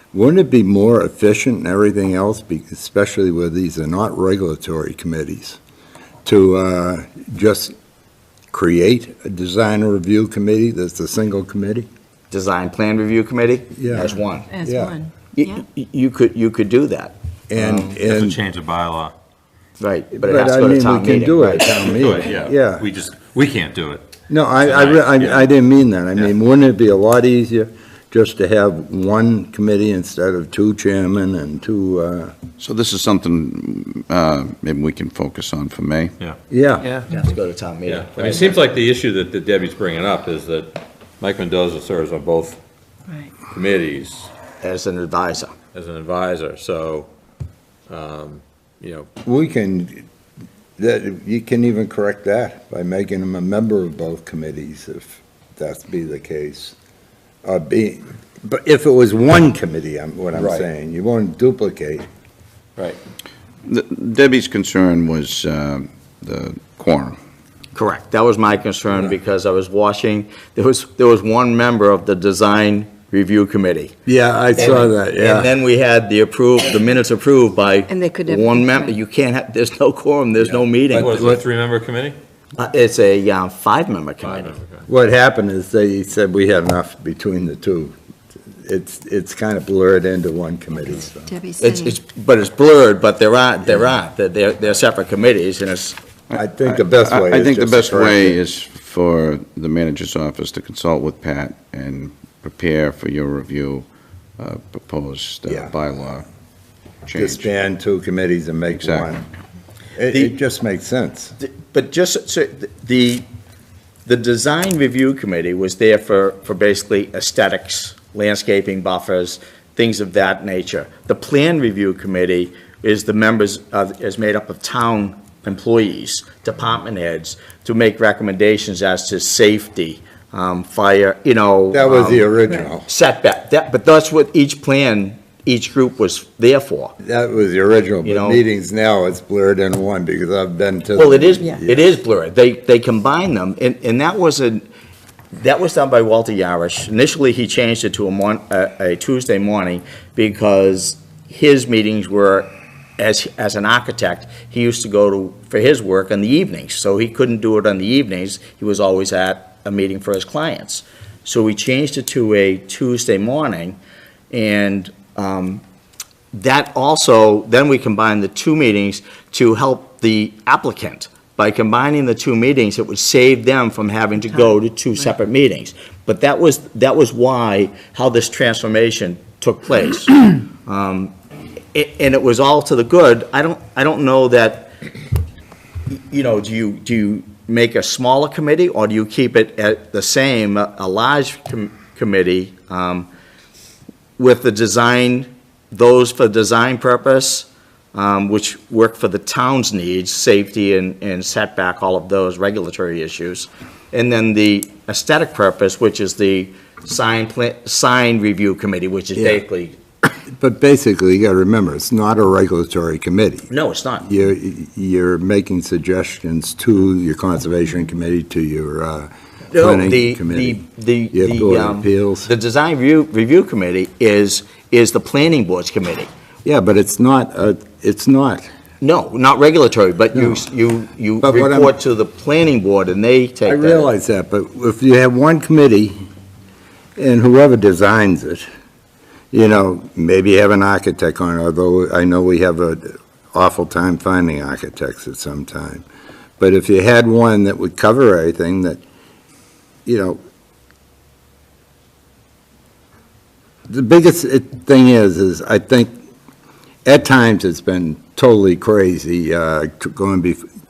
Wouldn't it be more efficient and everything else, be- especially where these are not regulatory committees, to uh, just create a design review committee that's a single committee? Design Plan Review Committee Yeah. as one. As Yeah. one. Yeah. You you could, you could do that, And, It's a and, change of bylaw. right, but it but has I to go mean, to we town can meeting. do it, right? town Do it, meeting, yeah. yeah. We just, we can't do it. No, I, I, re- I I didn't mean that. I mean, wouldn't it be a lot easier just to have one committee instead of two chairmen and two, uh, So this is something uh, maybe we can focus on for May. yeah. Has to go to town meeting. Yeah, I mean, it seems like the issue that that Debbie's bringing up is that Mike Mendoza serves on both Right. committees As an advisor. as an advisor, so, um, you know, We can, that, you can even correct that by making him a member of both committees if that be the case. Uh, be, but if it was one committee, I'm, what I'm Right. saying, you won't duplicate. The- Debbie's concern was uh, the quorum. Correct. That was my concern because I was watching, there was, there was one member of the Design Review Committee. Yeah, I saw And- that, yeah. And then we had the approved, the minutes approved by. And they could never One be member, correct. you can't have, there's no quorum, there's no meeting. what is it, a three-member committee? Uh, It's a uh, five-member committee. Five-member committee. What happened is they said we had enough between the two. It's, it's kind of blurred into one committee, so. Debbie's It's, saying, it's, but it's blurred, but there aren't, there aren't, They're- they're, they're separate committees and it's, I think the best way I- I is think the just to best correct way it. is for the manager's office to consult with Pat and prepare for your review, uh, proposed uh, Yeah. bylaw change. Disband two committees and make Exactly. one. It, The- it just makes sense. but just, so, the, the design review committee was there for, for basically aesthetics, landscaping buffers, things of that nature. The plan review committee is the members of, is made up of town employees, department heads, to make recommendations as to safety, um, fire, you know. That was the um, original. Setback, that, but that's what each plan, each group was there for. That was the original, You know- but meetings now, it's blurred into one because I've been to. Well, it is, Yeah. it is blurred. They, they combine them, and, and that was a, that was done by Walter Yarish. Initially, he changed it to a mon, a, a Tuesday morning because his meetings were, as, as an architect, he used to go to, for his work in the evenings, so he couldn't do it on the evenings. He was always at a meeting for his clients. So we changed it to a Tuesday morning, and, um, that also, then we combined the two meetings to help the applicant. By combining the two meetings, it would save them from having to go to two separate meetings. But that was, that was why, how this transformation took place. Um, a- And it was all to the good. I don't, I don't know that, you know, do you, do you make a smaller committee, or do you keep it at the same, a a large com- committee um, with the design those for design purpose, um, which work for the town's needs, safety and and setback, all of those regulatory issues. And then the aesthetic purpose, which is the sign, pla- sign review committee, which is Yeah. basically, But basically, you gotta remember, it's not a regulatory committee. no, it's not. You're, you're making suggestions to your conservation committee, to your, uh, No, planning the- committee. The, Your the, the, board of um, appeals. the design review, review committee is, is the planning board's committee. Yeah, but it's not, uh, it's not. No, not regulatory, but you, No. you, you But what I'm- report to the planning board and they take I that. realize that, but if you have one committee and whoever designs it, you know, maybe have an architect on, it, although I know we have an awful time finding architects at some time. But if you had one that would cover everything that, you know, the biggest it- thing is, is I think at times it's been totally crazy, uh, t- going bef-